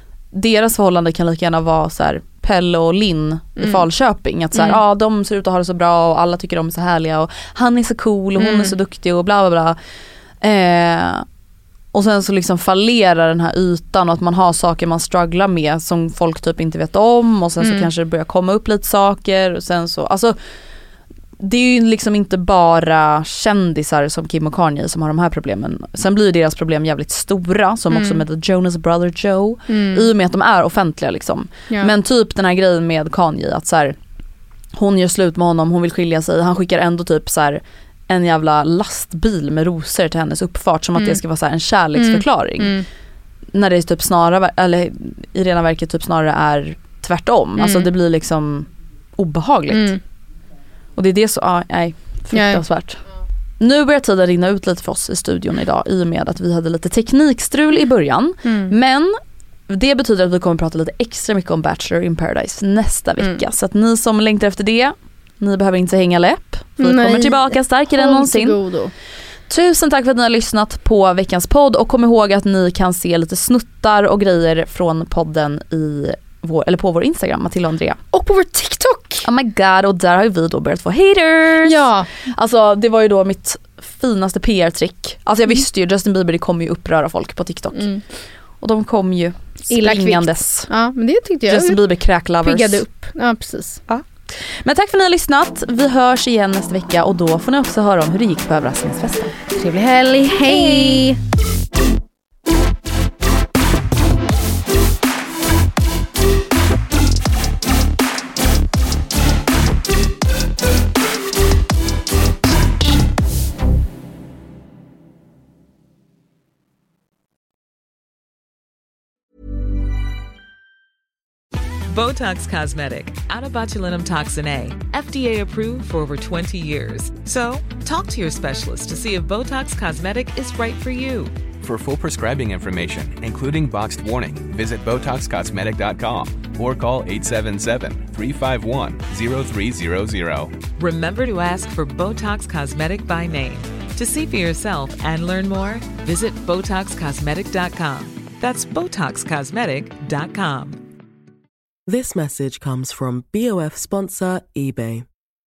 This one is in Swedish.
deras förhållande kan lika gärna vara så här Pelle och Linn i Mm. Falköping. Att så här, Mm. ja, de ser ut att ha det så bra och alla tycker de är så härliga och han är så cool och hon Mm. är så duktig och bla bla bla. Eh, och sen så liksom fallerar den här ytan och att man har saker man strugglar med som folk typ inte vet om och sen så Mm. kanske det börjar komma upp lite saker och sen så, alltså det är ju liksom inte bara kändisar som Kim och Kanye som har de här problemen. Sen blir deras problem jävligt stora som också Mm. med The Jonas Brother Joe. Mm. I och med att de är offentliga liksom. Ja. Men typ den här grejen med Kanye att så här, hon gör slut med honom, hon vill skilja sig, han skickar ändå typ så här en jävla lastbil med rosor till hennes uppfart som att Mm. det ska vara så här en kärleksförklaring. Mm. När det typ snarare, eller i rena verket typ snarare är tvärtom. Mm. Alltså det blir liksom obehagligt. Mm. Och det är det så, ja, nej, fruktansvärt. Nu börjar tiden rinna ut lite för oss i studion idag i och med att vi hade lite teknikstrul i början. Mm. Men det betyder att vi kommer prata lite extra mycket om Bachelor in paradise nästa vecka. Mm. Så att ni som längtar efter det, ni behöver inte hänga läpp. Vi Nej. kommer tillbaka starkare än någonsin. Tusen tack för att ni har lyssnat på veckans podd och kom ihåg att ni kan se lite snuttar och grejer från podden i vår, eller på vår Instagram, Matilda och Andrea. Och på vår TikTok. Oh my god och där har ju vi då börjat få haters. Ja. Alltså det var ju då mitt finaste PR-trick. Alltså jag visste ju Justin Bieber det kommer ju uppröra folk på TikTok. Mm. Och de kom ju Illa kvickt. springandes. ja, men det tyckte jag Justin Bieber crack-lovers. piggade upp. Ja, precis. Men tack för att ni har lyssnat. Vi hörs igen nästa vecka och då får ni också höra om hur det gick på överraskningsfesten. Trevlig helg, hej! Botox Cosmetic, out of botulinum toxin A, FDA approved for over 20 years. So, talk to your specialist to see if Botox Cosmetic is right for you. For full prescribing information, including boxed warning, visit BotoxCosmetic.com or call 877-351-0300. Remember to ask for Botox Cosmetic by name. To see for yourself and learn more, visit BotoxCosmetic.com. That's BotoxCosmetic.com. This message comes from BOF sponsor eBay.